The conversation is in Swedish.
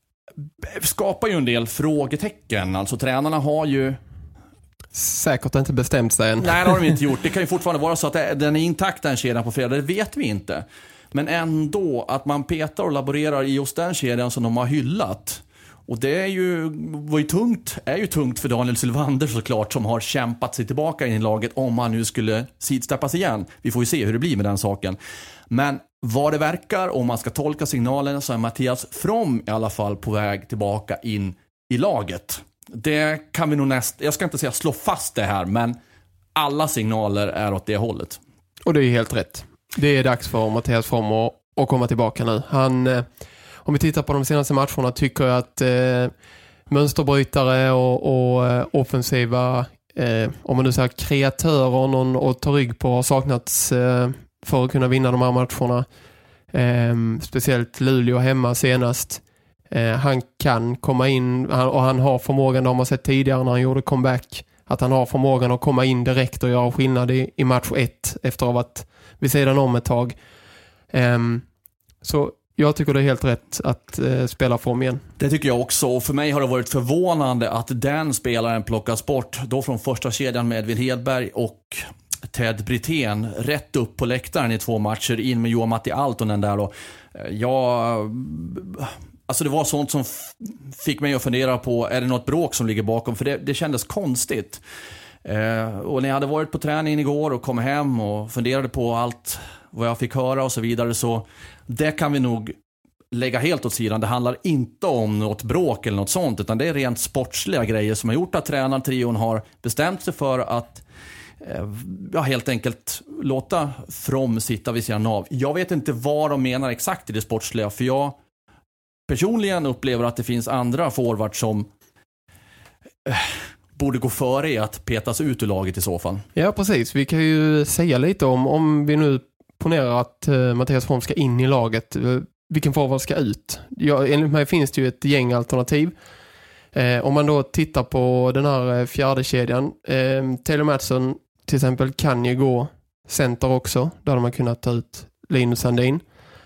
skapar ju en del frågetecken. Alltså tränarna har ju Säkert inte bestämt sig än. Nej, det har de inte gjort. Det kan ju fortfarande vara så att den är intakt den kedjan på fredag, det vet vi inte. Men ändå, att man petar och laborerar i just den kedjan som de har hyllat. Och det är ju, var ju tungt, är ju tungt för Daniel Sylvander såklart, som har kämpat sig tillbaka in i laget om han nu skulle sidsteppas igen. Vi får ju se hur det blir med den saken. Men vad det verkar, om man ska tolka signalen, så är Mattias From i alla fall på väg tillbaka in i laget. Det kan vi nog näst, jag ska inte säga slå fast det här, men alla signaler är åt det hållet. Och det är helt rätt. Det är dags för Mattias From att, att komma tillbaka nu. Han, eh, om vi tittar på de senaste matcherna tycker jag att eh, mönsterbrytare och, och eh, offensiva, eh, om man nu säger kreatörer, någon att ta rygg på har saknats eh, för att kunna vinna de här matcherna. Eh, speciellt Luleå hemma senast. Eh, han kan komma in han, och han har förmågan, det har man sett tidigare när han gjorde comeback, att han har förmågan att komma in direkt och göra skillnad i, i match ett efter att ha varit vid sidan om ett tag. Um, så jag tycker det är helt rätt att eh, spela form igen. Det tycker jag också. Och för mig har det varit förvånande att den spelaren plockas bort. Då från första kedjan med Edvin Hedberg och Ted Brithén rätt upp på läktaren i två matcher. In med Johan Matti Altonen där då. Eh, jag... Alltså det var sånt som fick mig att fundera på, är det något bråk som ligger bakom? För det, det kändes konstigt. Eh, och när jag hade varit på träningen igår och kom hem och funderade på allt vad jag fick höra och så vidare så det kan vi nog lägga helt åt sidan. Det handlar inte om något bråk eller något sånt, utan det är rent sportsliga grejer som har gjort att tränartrion har bestämt sig för att eh, ja, helt enkelt låta From sitta vid sidan av. Jag vet inte vad de menar exakt i det sportsliga, för jag personligen upplever att det finns andra forwards som eh, borde gå före i att petas ut ur laget i så fall. Ja, precis. Vi kan ju säga lite om, om vi nu ponerar att eh, Mattias Holm ska in i laget, eh, vilken forward ska ut? Ja, enligt mig finns det ju ett gäng alternativ. Eh, om man då tittar på den här eh, fjärde kedjan, eh, Taylor Madsen till exempel kan ju gå center också, där hade man kunnat ta ut Linus Sandin.